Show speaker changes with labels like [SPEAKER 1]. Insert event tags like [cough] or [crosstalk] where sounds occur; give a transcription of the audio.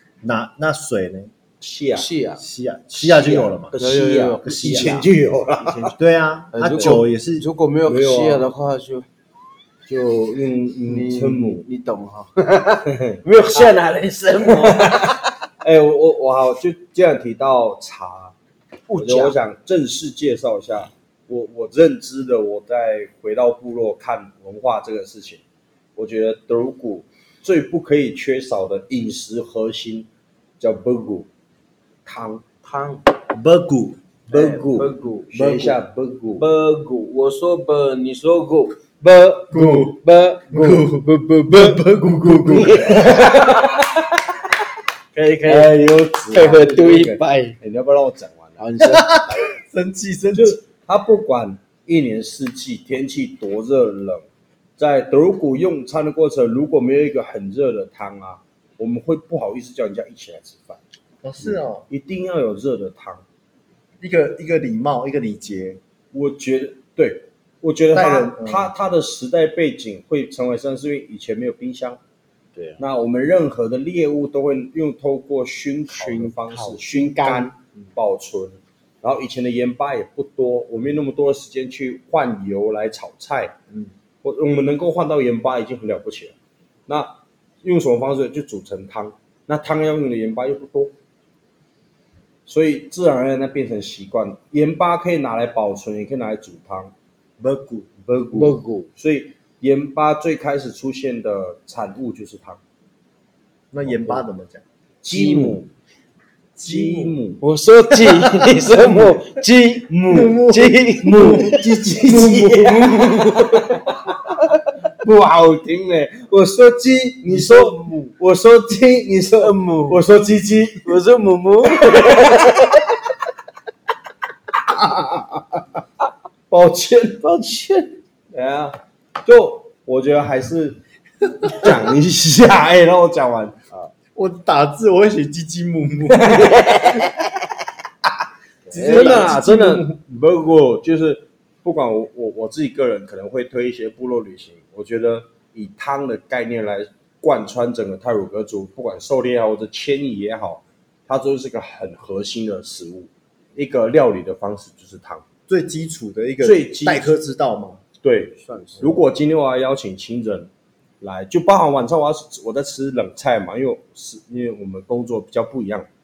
[SPEAKER 1] 那那水呢？
[SPEAKER 2] 蟹啊，
[SPEAKER 3] 是啊，
[SPEAKER 1] 西亚西亚就有了嘛
[SPEAKER 2] 可？
[SPEAKER 3] 有有
[SPEAKER 2] 惜
[SPEAKER 3] 有
[SPEAKER 2] 啊，
[SPEAKER 3] 可
[SPEAKER 1] 惜
[SPEAKER 2] 以
[SPEAKER 1] 啊
[SPEAKER 2] 前就有了，
[SPEAKER 3] 以前就
[SPEAKER 2] [laughs]
[SPEAKER 1] 对啊，
[SPEAKER 3] 呃
[SPEAKER 1] 那
[SPEAKER 3] 如果
[SPEAKER 1] 酒也是
[SPEAKER 3] 如果没有
[SPEAKER 2] 没有啊嗯
[SPEAKER 3] 西亚的话，就
[SPEAKER 2] 就用
[SPEAKER 3] 你
[SPEAKER 2] 你称母。
[SPEAKER 3] 你懂啊哈？没有西亚哪来生母？
[SPEAKER 1] [laughs]
[SPEAKER 2] 哎，我我我好，就这样提到茶，
[SPEAKER 3] 不
[SPEAKER 2] 我觉得我
[SPEAKER 3] 讲
[SPEAKER 2] 想正式介绍一下我我认知的，我在回到部落看文化这个事情，我觉得德鲁古最不可以缺少的饮食核心叫 b u r g 汤
[SPEAKER 3] 汤
[SPEAKER 1] b u g
[SPEAKER 2] ，b u
[SPEAKER 3] 哎
[SPEAKER 2] r g
[SPEAKER 3] burgu，
[SPEAKER 2] 学一下 b u r g b
[SPEAKER 3] burgu，我说 b，你说 gu
[SPEAKER 2] u
[SPEAKER 1] u
[SPEAKER 3] b，
[SPEAKER 1] 咕咕咕咕咕咕
[SPEAKER 2] [laughs]
[SPEAKER 1] 咕，
[SPEAKER 3] 可以可
[SPEAKER 2] 哎呦，配
[SPEAKER 3] 配合丢一百。
[SPEAKER 2] 你要不要让我讲完啊？
[SPEAKER 3] 好，你说
[SPEAKER 1] 生气生气
[SPEAKER 2] 就，它不管一年四季天气多热冷，在德鲁古用餐的过程，如果没有一个很热的汤啊，我们会不好意思叫人家一起来吃饭。
[SPEAKER 1] 哦是哦，
[SPEAKER 2] 一定要有热的汤。
[SPEAKER 1] 一个一个礼貌，一个礼节，
[SPEAKER 2] 我觉得，对我觉得
[SPEAKER 1] 带
[SPEAKER 2] 他
[SPEAKER 1] 人嗯
[SPEAKER 2] 他他的时代背景会成为三是因为以前没有冰箱，
[SPEAKER 3] 对啊，
[SPEAKER 2] 那我们任何的猎物都会用透过熏烤的方
[SPEAKER 3] 烤
[SPEAKER 2] 式熏干保存。然后以前的盐巴也不多，我没有那么多的时间去换油来炒菜，
[SPEAKER 1] 嗯，
[SPEAKER 2] 我我们能够换到盐巴已经很了不起了。那用什么方式就煮成汤？那汤要用的盐巴又不多，所以自然而然它变成习惯。盐巴可以拿来保存，也可以拿来煮汤。
[SPEAKER 1] b u g
[SPEAKER 2] 不
[SPEAKER 3] burgu
[SPEAKER 2] 所以盐巴最开始出现的产物就是汤。
[SPEAKER 1] 那盐巴怎么讲？
[SPEAKER 2] 鸡母，
[SPEAKER 1] 鸡
[SPEAKER 2] 鸡母，
[SPEAKER 3] 我说 [laughs] 鸡，你说母，鸡母鸡母
[SPEAKER 2] 鸡鸡鸡，不好听嘞！我说鸡，你说母；我说鸡，你说母；我说鸡鸡，
[SPEAKER 3] 我说母母，
[SPEAKER 2] 抱歉。
[SPEAKER 3] 抱歉，
[SPEAKER 2] 对啊，就我觉得还是讲一下，哎、让我讲完啊，
[SPEAKER 1] 我打字我会写鸡鸡木
[SPEAKER 2] [laughs]
[SPEAKER 1] 木，直接
[SPEAKER 2] 真的
[SPEAKER 1] 打
[SPEAKER 2] 啊，
[SPEAKER 1] 鸡鸡
[SPEAKER 2] 真
[SPEAKER 1] 木
[SPEAKER 2] [laughs]
[SPEAKER 1] 木
[SPEAKER 2] 的，不过就是不不管我我我自己个人可能会推一些部落旅行，我觉得以汤的概念来贯穿整个泰鲁格族，不管狩猎啊也好或者迁移也好，它都是个很核心的食物，一个料理的方式就是汤。
[SPEAKER 1] 最基础的一个
[SPEAKER 2] 最基础
[SPEAKER 1] 待客之道嘛。
[SPEAKER 2] 对，
[SPEAKER 3] 算是
[SPEAKER 2] 如果今天我要邀请亲人来，就包含晚上我要吃我在吃冷菜嘛，因为我是因为我们工作比较不一样，